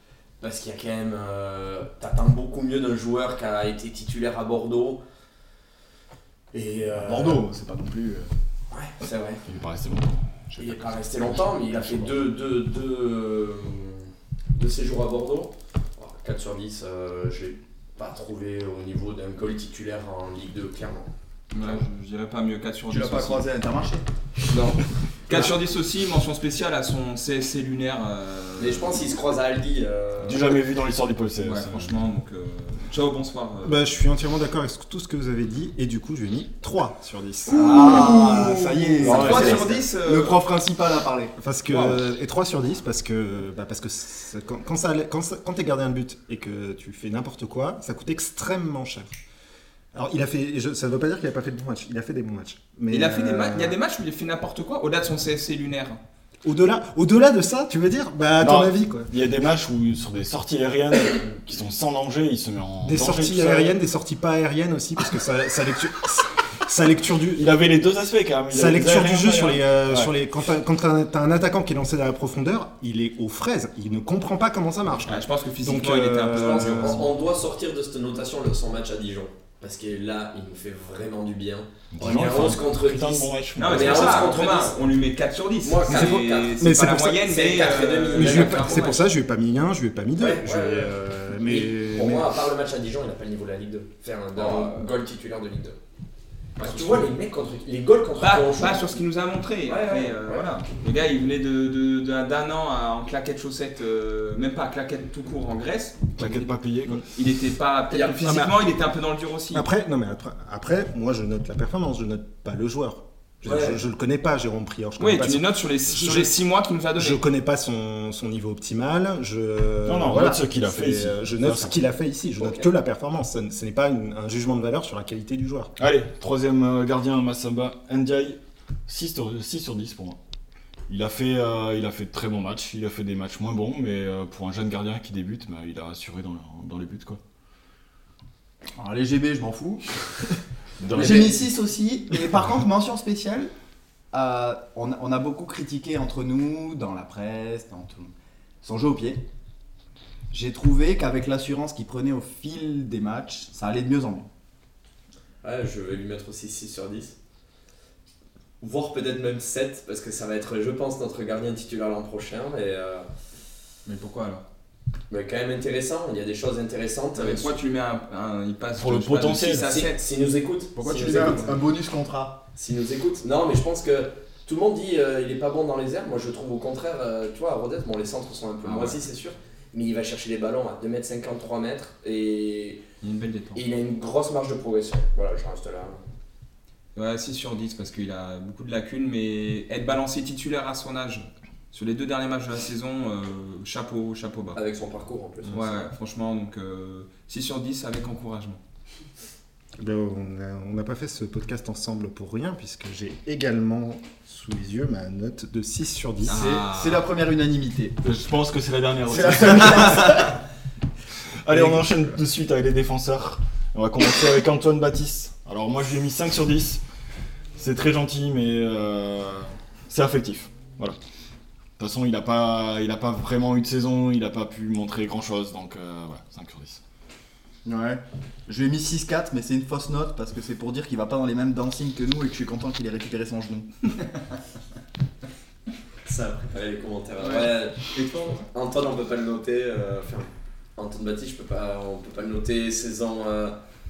Parce qu'il y a quand même. euh, T'attends beaucoup mieux d'un joueur qui a été titulaire à Bordeaux. Et, euh, Bordeaux, c'est pas non plus. euh, Ouais, c'est vrai. Il est pas resté longtemps. Je Il n'est sais pas resté longtemps, mais il a fait deux, deux, deux, euh, deux séjours à Bordeaux. Alors, 4 sur 10, euh, je l'ai pas trouvé au niveau d'un goal titulaire en Ligue 2, clairement. Ouais, je, je dirais pas mieux 4 sur 10. Tu l'as pas aussi. croisé à l'intermarché Non. 4 sur 10 aussi, mention spéciale à son CSC lunaire. euh, Mais je pense qu'il se croise à Aldi. euh, Du jamais vu dans l'histoire du pôle CS. Ouais, franchement, donc. euh, Ciao, bonsoir. euh. Bah, je suis entièrement d'accord avec tout ce que vous avez dit, et du coup, je lui ai mis 3 sur 10. Ah, ça y est. Ah ouais, c'est- 3 sur 10 euh, Le prof principal a parlé. Parce que, Et 3 sur 10, parce que, bah, parce que ça- quand, quand, ça, allait- quand, ça- quand t'es gardien de but et que tu fais n'importe quoi, ça coûte extrêmement cher. Alors, il a fait, et je- ça ne veut pas dire qu'il a pas fait de bons matchs, il a fait des bons matchs. Mais Il a fait des euh, matchs. Il y a des matchs où il a fait n'importe quoi au-delà de son CSC lunaire. euh, Au-delà au -delà de ça, tu veux dire Bah, à ton Non. avis, quoi. Il y a des matchs où sur des sorties aériennes qui sont sans danger, il se met en Des danger sorties tout seul. aériennes, des sorties pas aériennes aussi, parce que sa, sa lecture, sa lecture du, Il avait les deux aspects quand même. Il Sa avait les lecture du aériens, jeu pas sur les, euh, Ouais. sur les quand t'as quand t'as un, t'as un attaquant qui est lancé dans la profondeur, il est aux fraises, il ne comprend pas comment ça marche. Ouais, je pense que physiquement, Donc, euh, il était un peu. je pense qu'on- euh, on, doit sortir de cette notation de son match à Dijon. Parce que là, il nous fait vraiment du bien. On Dijon, est à ils font 11 contre un Putain de 10. bon match. Non, mais Mais c'est un pour ça, 11 contre Romain, 10. on lui met 4 sur 10. Moi, C'est- quatre sur quatre. Mais c'est c'est pas la pour ça- moyenne, c'est mais. quatre et euh, demi. Mais je lui ai d'accord, pas- c'est pour ouais. ça je lui ai pas mis 1, je lui ai pas mis 2. Ouais, je, ouais, ouais. euh, mais, Et pour mais- moi, à part le match à Dijon, il n'a pas le niveau de la Ligue 2. Faire un, Oh. un goal titulaire de Ligue 2. Parce que tu vois, les mecs contre, les goals contre Pas, qui on joue, pas Bah, sur ce qu'il nous a montré. Ouais, Après, ouais, euh, ouais. voilà. Le gars, il venait de, de- de- d'un an à- en claquette chaussette, euh, même pas claquette tout court en Grèce. T'inquiète pas payé quoi. Il était pas. Il y a- Peut-être que physiquement, il était un peu dans le dur aussi. après non mais après, après, moi je note la performance, je note pas le joueur. Je, Ouais. je- je le connais pas Jérôme Prieur, je connais Oui, pas tu les son, notes sur les Je- 6 mois qu'il nous a donné. je connais pas son, son niveau optimal, je Non, non, on note ce qu'il a fait C'est, ici. euh, Je note Ça, ce ça. qu'il a fait ici, je note Ok. que la performance, ça ne- ce n'est pas une- un jugement de valeur sur la qualité du joueur. Allez, troisième euh, gardien Massamba, Ndiaye, 6 sur, 6 sur 10 pour moi. Il a, fait, euh, il a fait de très bons matchs, il a fait des matchs moins bons, mais euh, pour un jeune gardien qui débute, bah, il a assuré dans, dans les buts quoi. Alors, Ah, les GB, je m'en fous. Dans les- J'ai mis 6 aussi. Et par contre, mention spéciale, euh, on, on a beaucoup critiqué entre nous, dans la presse, dans tout. Son jeu au pied. J'ai trouvé qu'avec l'assurance qu'il prenait au fil des matchs, ça allait de mieux en mieux. Ouais, je vais lui mettre aussi 6 sur 10. Voire peut-être même 7, parce que ça va être, je pense, notre gardien titulaire l'an prochain. Et, euh, Mais pourquoi alors mais quand même intéressant, il y a des choses intéressantes. Euh, Mais pourquoi tu lui mets un. un- il passe Pour de- le je sais pas, de potentiel. six à S'il sept. s'il nous écoute, Pourquoi s'il tu nous les as- écoute, un bonus contrat s'il nous écoute. Non, mais je pense que tout le monde dit euh, il est pas bon dans les airs. Moi, je trouve au contraire, euh, tu vois, à Rodette, bon, les centres sont un peu Ah moisis, c'est sûr. Mais il va chercher les ballons à 2m53 mètres et, Il y a une belle détente. et il a une grosse marge de progression. Voilà, je reste là. Ouais, 6 sur 10 parce qu'il a beaucoup de lacunes, mais être balancé titulaire à son âge, sur les deux derniers matchs de la saison, euh, chapeau, chapeau bas. Avec son parcours en plus. Ouais, ouais, franchement, donc euh, 6 sur 10 avec encouragement. Ben, on a- on n'a pas fait ce podcast ensemble pour rien, puisque j'ai également sous les yeux ma note de 6 sur 10. Ah. C'est la première unanimité. Je pense que c'est la dernière aussi. C'est la seule Allez, on enchaîne de suite avec les défenseurs. On va commencer avec Antoine Baptiste. Alors moi, je lui ai mis 5 sur 10. C'est très gentil, mais euh, c'est affectif. Voilà. De toute façon, il n'a pas, il a pas vraiment eu de saison, il n'a pas pu montrer grand-chose, donc euh, voilà, 5 sur 10. Ouais. Je lui ai mis 6-4, mais c'est une fausse note parce que c'est pour dire qu'il va pas dans les mêmes dancing que nous et que je suis content qu'il ait récupéré son genou. Ça a préparé les commentaires. Ouais. Ouais. hein Antoine, on peut pas le noter. euh, enfin, Antoine Baptiste, je peux pas, on peut pas le noter. Saison euh,